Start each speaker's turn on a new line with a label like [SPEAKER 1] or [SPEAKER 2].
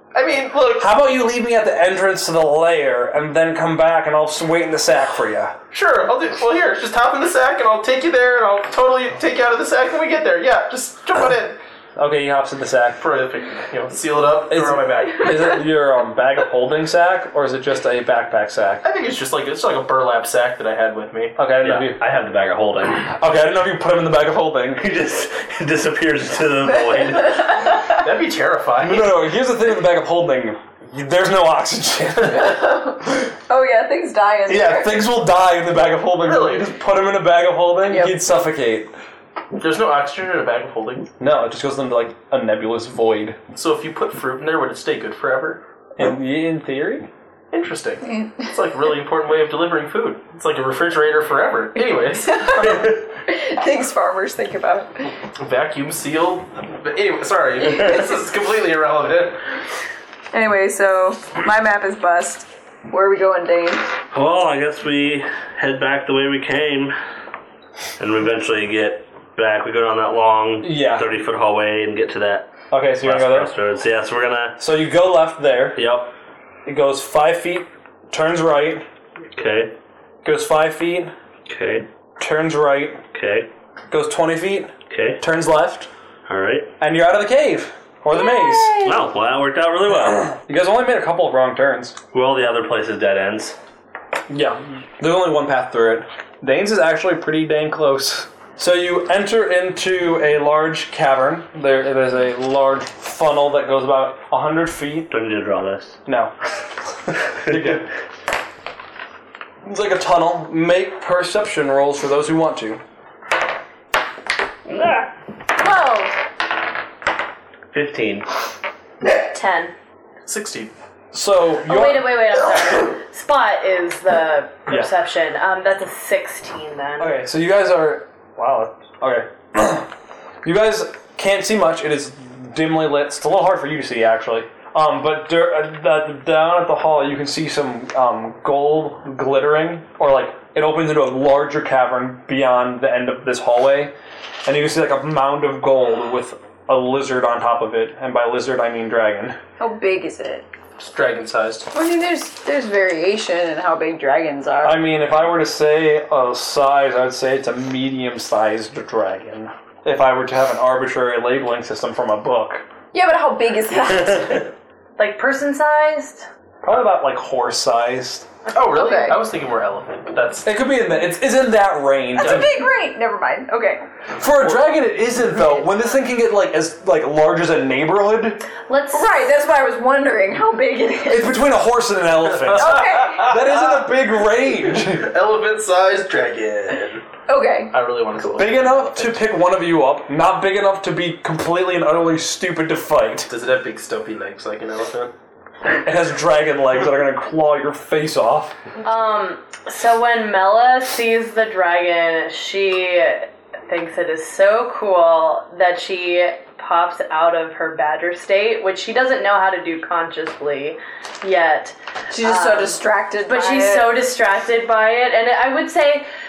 [SPEAKER 1] I mean, look,
[SPEAKER 2] How about you leave me at the entrance to the lair and then come back and I'll s- wait in the sack for you.
[SPEAKER 1] sure, I'll do. Well, here, just hop in the sack, and I'll take you there, and I'll totally take you out of the sack when we get there. Yeah, just jump on in.
[SPEAKER 2] Okay, he hops in the sack.
[SPEAKER 1] Perfect. You know, seal it up.
[SPEAKER 2] Is
[SPEAKER 1] Throw it on my
[SPEAKER 2] it-
[SPEAKER 1] back.
[SPEAKER 2] Is it your um, bag of holding sack or is it just a backpack sack?
[SPEAKER 1] I think it's just like it's like a burlap sack that I had with me.
[SPEAKER 2] Okay, I didn't know if
[SPEAKER 3] Yeah,
[SPEAKER 2] you.
[SPEAKER 3] I have the bag of holding.
[SPEAKER 2] Okay, I didn't know if you put him in the bag of holding.
[SPEAKER 3] he just disappears to the void.
[SPEAKER 1] That'd be terrifying.
[SPEAKER 2] No, no. Here's the thing with the bag of holding. You- There's no oxygen.
[SPEAKER 4] Oh yeah, things die in
[SPEAKER 2] yeah,
[SPEAKER 4] there.
[SPEAKER 2] things will die in the bag of holding.
[SPEAKER 1] Really?
[SPEAKER 2] You just put him in a bag of holding,
[SPEAKER 4] Yep.
[SPEAKER 2] he'd suffocate.
[SPEAKER 1] There's no oxygen in a bag of holding,
[SPEAKER 2] No, it just goes into like a nebulous void.
[SPEAKER 1] so if you put fruit in there, would it stay good forever?
[SPEAKER 2] In, in theory?
[SPEAKER 1] Interesting. It's like a really important way of delivering food. It's like a refrigerator forever. Anyways.
[SPEAKER 4] things farmers think about.
[SPEAKER 1] vacuum seal. But anyway, sorry, this is completely irrelevant.
[SPEAKER 4] Anyway, so my map is bust. Where are we going, Dane?
[SPEAKER 3] well, I guess we head back the way we came, and we eventually get back. We go down that long,
[SPEAKER 2] Yeah.
[SPEAKER 3] thirty foot hallway and get to that
[SPEAKER 2] Okay, so you're gonna
[SPEAKER 3] last
[SPEAKER 2] go there.
[SPEAKER 3] crossroads. Yeah, so we're gonna.
[SPEAKER 2] So you go left there.
[SPEAKER 3] Yep.
[SPEAKER 2] It goes five feet, turns right.
[SPEAKER 3] Okay.
[SPEAKER 2] Goes five feet,
[SPEAKER 3] Okay.
[SPEAKER 2] turns right.
[SPEAKER 3] Okay.
[SPEAKER 2] Goes 20 feet,
[SPEAKER 3] Okay.
[SPEAKER 2] turns left,
[SPEAKER 3] All right.
[SPEAKER 2] and you're out of the cave or the maze.
[SPEAKER 3] Well, well, that worked out really well.
[SPEAKER 2] You guys only made a couple of wrong turns.
[SPEAKER 3] Were all the other places dead ends?
[SPEAKER 2] Yeah, there's only one path through it. Dane's is actually pretty dang close. So you enter into a large cavern. There, there's a large funnel that goes about 100 feet.
[SPEAKER 3] Don't need to draw this.
[SPEAKER 2] No. You're good. It's like a tunnel. Make perception rolls for those who want to.
[SPEAKER 4] Whoa!
[SPEAKER 3] Fifteen.
[SPEAKER 5] Ten.
[SPEAKER 1] Sixteen.
[SPEAKER 2] So you
[SPEAKER 5] Oh, wait, wait, wait, I'm sorry. Spot is the perception. Um, that's a 16 then.
[SPEAKER 2] Okay, so you guys are. Wow. Okay. you guys can't see much. It is dimly lit. It's a little hard for you to see, actually. Um, but dur- uh, the- down at the hall, you can see some um, gold glittering, or like it opens into a larger cavern beyond the end of this hallway, and you can see like a mound of gold with a lizard on top of it. And by lizard, I mean dragon.
[SPEAKER 4] How big is it?
[SPEAKER 1] It's dragon sized.
[SPEAKER 4] I mean, there's there's variation in how big dragons are.
[SPEAKER 2] I mean, if I were to say a size, I would say it's a medium-sized dragon. If I were to have an arbitrary labeling system from a book,
[SPEAKER 4] yeah, but how big is that?
[SPEAKER 5] Like person sized?
[SPEAKER 2] probably about like horse-sized.
[SPEAKER 1] Oh really?
[SPEAKER 4] Okay.
[SPEAKER 1] I was thinking more elephant, but that's
[SPEAKER 2] It could be in that. It's, it's in that range.
[SPEAKER 4] That's a big rate. Never mind. Okay.
[SPEAKER 2] For a dragon, it isn't though. When this thing can get like as like large as a neighborhood,
[SPEAKER 5] Let's.
[SPEAKER 4] Right, that's why I was wondering how big it is.
[SPEAKER 2] it's between a horse and an elephant.
[SPEAKER 4] Okay.
[SPEAKER 2] That isn't a big range.
[SPEAKER 1] elephant sized dragon.
[SPEAKER 4] Okay.
[SPEAKER 1] I really want to go.
[SPEAKER 2] Big enough to pick one of you up, not big enough to be completely and utterly stupid to fight.
[SPEAKER 1] Does it have big stumpy legs like an elephant?
[SPEAKER 2] It has dragon legs that are gonna claw your face off.
[SPEAKER 5] Um, so when Mela sees the dragon, she thinks it is so cool that she pops out of her badger state, which she doesn't know how to do consciously yet.
[SPEAKER 4] She's just so
[SPEAKER 5] Um,
[SPEAKER 4] distracted.
[SPEAKER 5] But
[SPEAKER 4] by
[SPEAKER 5] she's
[SPEAKER 4] it.
[SPEAKER 5] so distracted by it, and I would say